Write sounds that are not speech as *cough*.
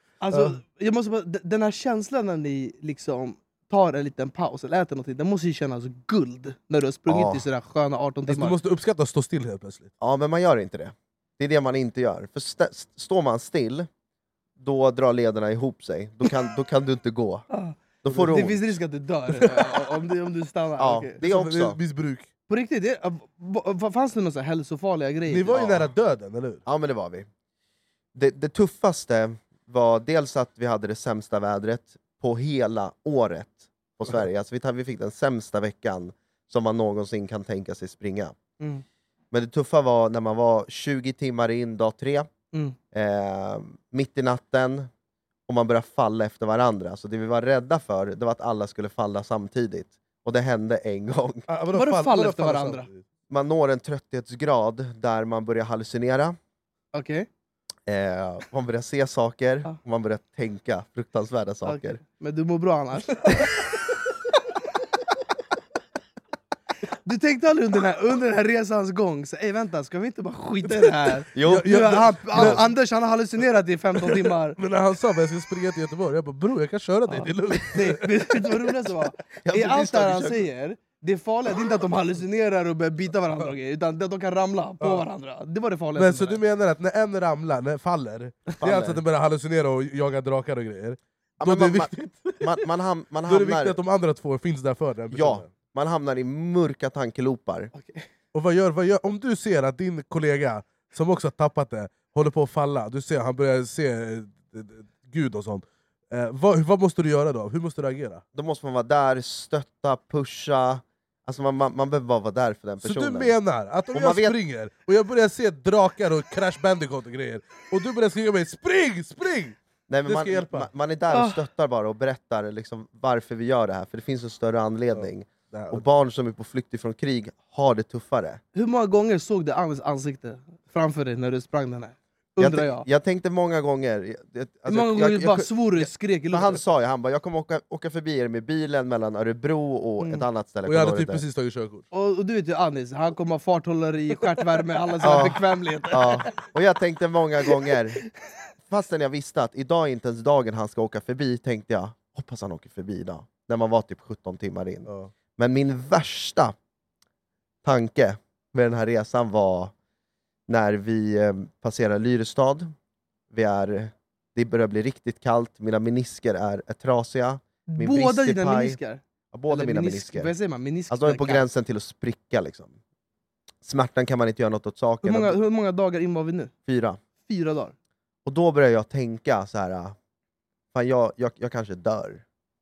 Alltså, jag måste bara, d- den här känslan när ni liksom tar en liten paus eller äter någonting, den måste ju kännas guld när du har sprungit Ja. i sådär sköna 18 Alltså, timmar. du måste uppskatta att stå still helt plötsligt. Ja, men man gör inte det. Det är det man inte gör. För st- st- står man still, då drar lederna ihop sig. Då kan, då kan du inte gå. Ah. Då får du det ont. finns risk att du *laughs* dör eh, om du, om du stannar. Ja, Okej. det Det är också. Alltså, missbruk. På riktigt, det, eh, va- va- fanns det några så här hälsofarliga grejer? Ni var ju Ja. nära döden, eller hur? Ja, men det var vi. Det, det tuffaste var dels att vi hade det sämsta vädret på hela året på Sverige. Alltså vi, ta- vi fick den sämsta veckan som man någonsin kan tänka sig springa. Mm. Men det tuffa var när man var 20 timmar in dag tre, Mm. eh, mitt i natten, och man började falla efter varandra. Så det vi var rädda för det var att alla skulle falla samtidigt. Och det hände en *laughs* gång. Ah, Vadå fall efter fall varandra? samtidigt? Man når en trötthetsgrad där man börjar hallucinera. Okej. Eh, man börjar se saker, Ja. och man börjar tänka fruktansvärda saker. Okej. Men du mår bra annars? Du tänkte aldrig under den här, under den här resans gång, så, "Ey, vänta, ska vi inte bara skita i det här? Jo, Jag- Nu, han, han, Anders han har hallucinerat i 15 timmar. Men när han sa att jag ska springa till Göteborg, jag bara bror jag kan köra dig, det är lugnt. Nej, vet du vad roligt var? jag I har precis allt det här tagit han körkort. säger, det farliga det är inte att de hallucinerar och börjar bita varandra och grejer, utan det att de kan ramla på varandra. Det var det farliga. Men så du menar att när en ramlar, när faller, det är Faller. alltså att den börjar hallucinera och jaga drakar och grejer. Ja, Då men är det man, viktigt, man, man, ham, man, *laughs* då är det viktigt hamnar, att de andra två finns där för den Ja. personen. man hamnar i mörka tankelopar. Och vad gör, vad gör, om du ser att din kollega, som också har tappat det, håller på att falla, du ser, han börjar se eh, Gud och sånt. Eh, vad, vad måste du göra då? Hur måste du agera? Då måste man vara där, stötta, pusha. Alltså man, man, man behöver bara vara där för den Så personen. du menar att om Och jag man vet- springer och jag börjar se drakar och crash bandicoot och grejer, och du börjar skrika mig 'SPRING! SPRING!' Nej, men det man, ska hjälpa. Man, man är där Ah. och stöttar bara och berättar liksom varför vi gör det här, för det finns en större anledning. Det här- Och barn som är på flykt ifrån krig har det tuffare. Hur många gånger såg du Anders ansikte framför dig när du sprang den här? Undrar tän- jag. jag tänkte många gånger... jag- jag- Hur alltså, många jag- gånger jag- bara svor du skrek i Men han luften? sa ju, han bara, jag kommer åka, åka förbi er med bilen mellan Örebro och Mm. ett annat ställe. Och jag hade Kommer typ du ihåg det? precis tagit körkort. Och, och du vet ju Anis, han kommer ha farthållare i stjärtvärme, alla sina *laughs* Ja. bekvämligheter. Ja. Och jag tänkte många gånger, fastän jag visste att idag är inte ens dagen han ska åka förbi, tänkte jag, hoppas han åker förbi idag. När man var typ 17 timmar in. Ja. Men min värsta tanke med den här resan var när vi eh, passerar Lyrestad. Vi är, det börjar bli riktigt kallt, mina menisker är, är trasiga. Min Båda dina bristepaj. menisker. Ja, Båda Eller mina menisk- menisker. Vad säger man? Menisk, Alltså de är på gränsen till att spricka liksom. Smärtan kan man inte göra något åt Hur saken. många, Och- hur många dagar in var vi nu? Fyra. Fyra dagar. Och då börjar jag tänka så här. Fan, jag, jag, jag kanske dör.